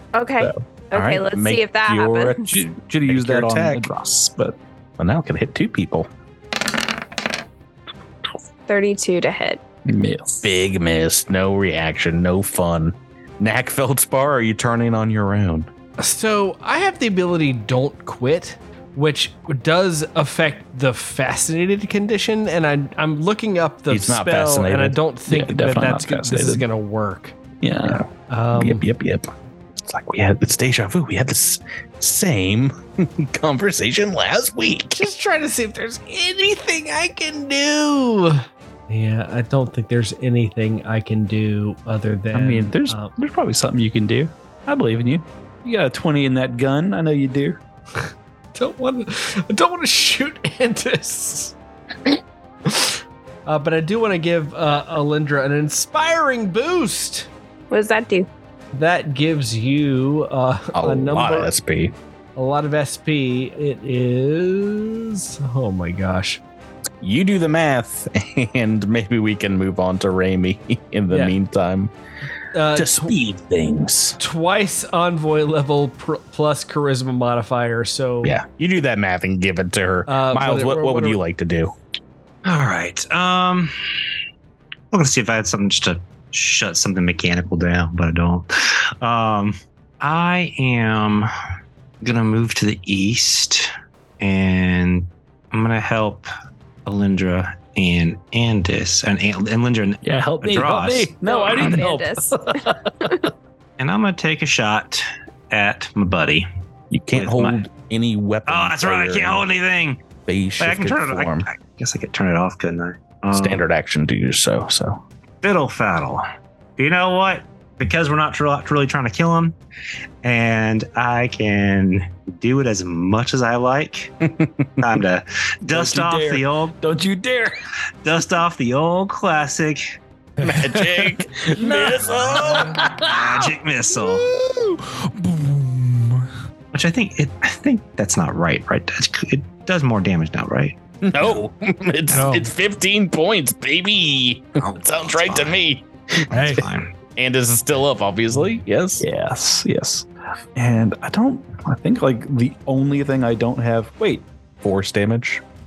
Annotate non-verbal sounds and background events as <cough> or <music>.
okay. so, okay, let's see if that happens. Should have used your that on attack. Adros, but <laughs> Well, now it can hit two people. 32 to hit. miss. Big miss. No reaction. No fun. Knack Feldspar, are you turning on your own? So I have the ability Don't Quit, which does affect the fascinated condition, and I, I'm looking up the He's not spell, and I fascinated. don't think Yeah, that definitely that's not go- this is fascinated. going to work. Yeah. Um, yep, yep, yep. It's like we had it's deja vu. We had this same <laughs> conversation last week. Just trying to see if there's anything I can do. Yeah, I don't think there's anything I can do other than. I mean, there's um, there's probably something you can do. I believe in you. You got a 20 in that gun. I know you do. don't want to. I don't want to shoot <laughs> Antis. uh, but I do want to give uh, Alindra an inspiring boost. What does that do? That gives you uh, A, a, number, lot of SP. a lot of SP. It is. Oh my gosh. You do the math, <laughs> and maybe we can move on to Raimi in the Yeah. meantime. Uh, to speed things. twice envoy level pr- plus charisma modifier. So Yeah, you do that math and give it to her. Uh, Miles, but- what, what would what- you like to do? All right. Um, I'm gonna see if I had something just to shut something mechanical down, but I don't. Um, I am gonna move to the east, and I'm gonna help Alindra and Andis and and Alindra and, Yeah, help me. Help Adros. me. No, I Don't need help. hand <laughs> this. and I'm gonna take a shot at my buddy. You can't With hold my- any weapon. Oh, that's right. I can't hold anything. Phase Wait, I can shifted turn it. I, form. I guess I could turn it off, couldn't I? Um, Standard action to do so. So fiddle faddle. You know what? Because we're not tr- really trying to kill him, and I can do it as much as <laughs> I like. Time to dust you off dare. the old, Don't you dare. dust off the <laughs> old classic magic missile. magic missile. Boom. Which I think it. I think that's not right. Right? That's, it does more damage now, right? No, <laughs> it's No. it's 15 points, baby. That sounds right to me. Hey, Fine. And this is still up, obviously. Yes. Yes, yes. And I don't, I think like the only thing I don't have, wait, Force damage.